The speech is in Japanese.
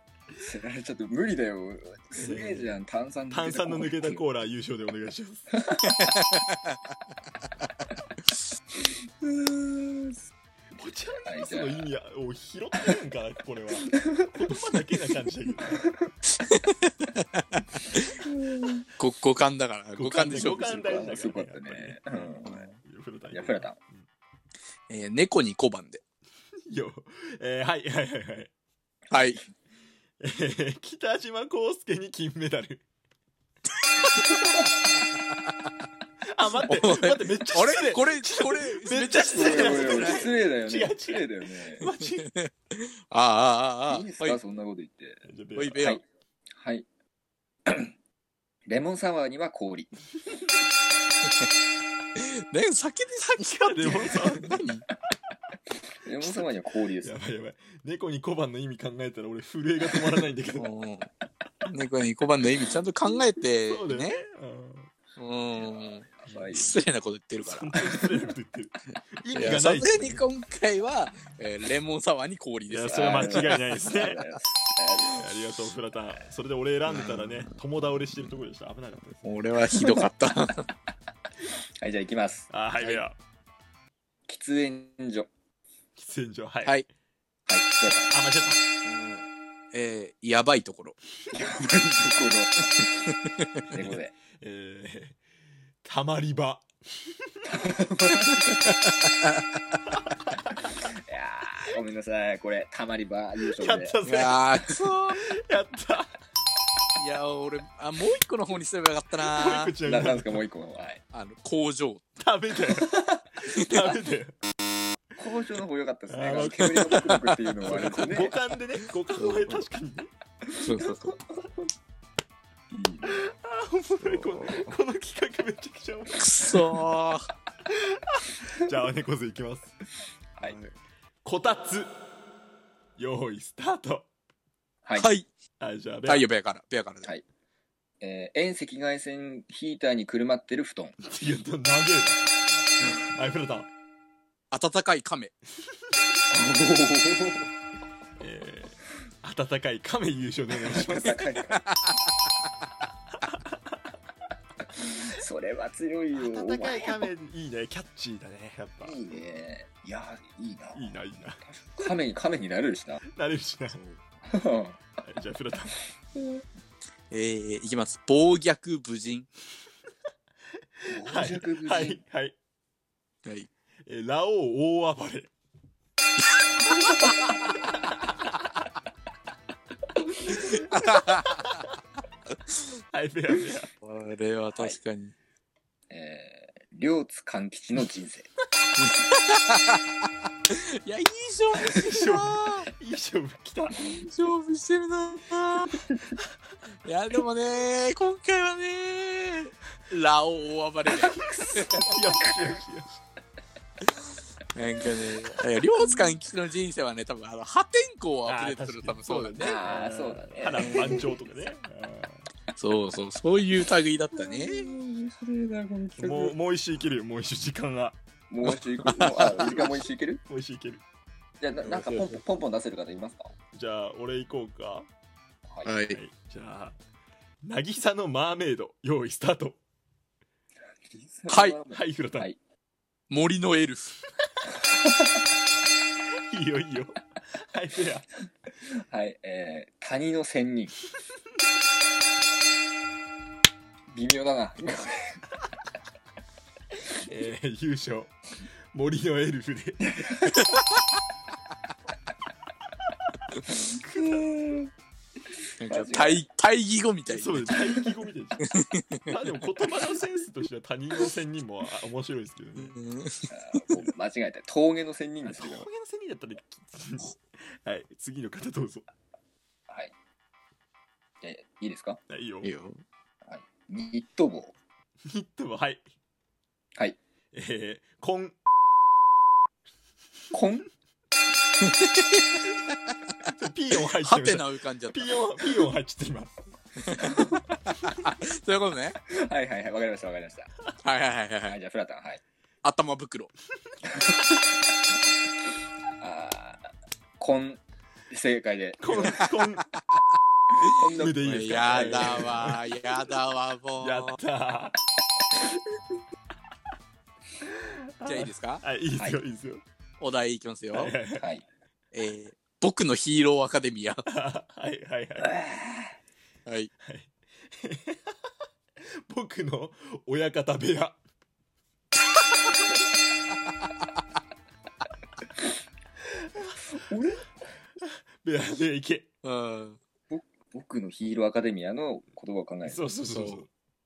せられちゃって無理だよすげえじゃん炭酸炭酸の抜けたーコーラ優勝でお願いします お茶のその意味を拾ってるんかなこれは言葉だけな感じだけどご五感だから。五感で勝負する五か感らだ。すごかったねフラタンいやフラタンえー猫に小判で。いいよえーはいはいはいはいはい。えー 北島康介に金メダル あ待っておい待ってめっちゃあ失れ礼これ、これ、めっちゃ失礼 おいおいおいあ失礼だよね違う違う失礼だよねマジじゃあ、ああ、ああ。いいですか、はいそんなこと言って。あベアおい、ベはアい。はい。 レモンサワーには氷。ね、酒で酒かってレモンサワー何レモンサワーには氷ですや。ばいやばい猫に小判の意味考えたら俺震えが止まらないんだけどうん猫に小判の意味ちゃんと考 えてそうだよねね。うんうん。やばい失礼なこと言ってるかそんな失礼なこと言ってる意ら。味いやがなさいすがに今回は、えーレモンサワーに氷でいやすそれは間違いないです ねありがとうございますありがとうフラタンそれで俺選んでたらね友倒れしてるところでした危なかったです俺はひどかった。はい、じゃあ行きます。あはいベア喫煙所。喫煙所はいはいはい、そうだ。あ間違っえーやばいところ。やばい ところ。猫で。たえーたまり場いやーごめんなさいこれたまり場優や勝っでたいぜややーくそーったいやー俺あもう一個の方にすればよかったもうな一口やなるなんですかもう一個はいあの工場食べて 食べて交渉の方良かったですあねーこの煙のブクブクっていうのはあれです五ね感でね五感は確かにそうそうそういいねあーおもろいこのこの企画めちゃくちゃおもろくそーいじゃあ猫背いきますはいこたつ用意スタートはいはいはいじゃあ太い陽部屋から部屋からで、はいえー遠赤外線ヒーターにくるまってる布 団や長えなはい古田暖かい亀えー、温かい亀優勝でお願いします 高いから それは強いよ温かい亀いいねキャッチーだねやっぱお前いいねいやいいないいないいな亀に亀になれるしな慣れるしな、 はうんい、じゃあ古田えー、いきます暴虐無人はい傍 若無人はいはい、はいえー、ラオウ大暴れはいペアペこれは確かに、えー両津勘吉の人生い、やいい勝負してるなアいい勝負きたいい勝負してるなあ いやでもね今回はねラオウ大暴 れよしよしよしなんかね、りょうつかん吉の人生はね、多分あの破天荒をアップデートする、あー多分そうだね。あーそうだね波乱万丈とかねそうそう、そういう類だったね。うんもうもう一周いけるよもう一周時間がもう一周いくもうあ時間もう一周いけるもう一周いけるじゃあななんかポンポンポンポン出せる方いますかじゃあ俺行こうかはいははい。い、じゃあ、渚のマーメイド、用意スタート。はいはい、古田。、はいい森のエルフ。いよ、いいよ。はい、ペア。はい、えー、谷の 仙人。微妙だな。えー、優勝。森のエルフで。なんか対、対義語みたい な。そうです、大気語みたいです。ま あでも言葉のセンスとしては他人の仙人もあ面白いですけどね。うんもう間違えた。峠の仙人です峠けのど。仙人だ ったらきつい、はい、次の方どうぞ。はい。えー、いいですかはい、いいよ。いいよ。ニット帽。ヒットは、はい。はい。えー、コン、コンピーヨン入っ ハてテまナ浮かんじゃっピた。ーヨン、ピーヨン入っちゃって 今。 そういうことね。はいはいはい。わかりましたわかりました。はいはいはいはいははい、い。じゃあ、フラタン、はい。頭袋。あー、コン、正解で。コン、コン、コンの無でいいですかやだわ、やだわ、もう。やったーじゃあいいですか はい、いいですよ、いいですよ。お題いきますよ。はいはいはい。えー、僕のヒーローアカデミア。はいはいはい。はい。僕の親方部屋。俺部屋で行け。うん。僕のヒーローアカデミアの言葉を考える。そうそうそうそ。そう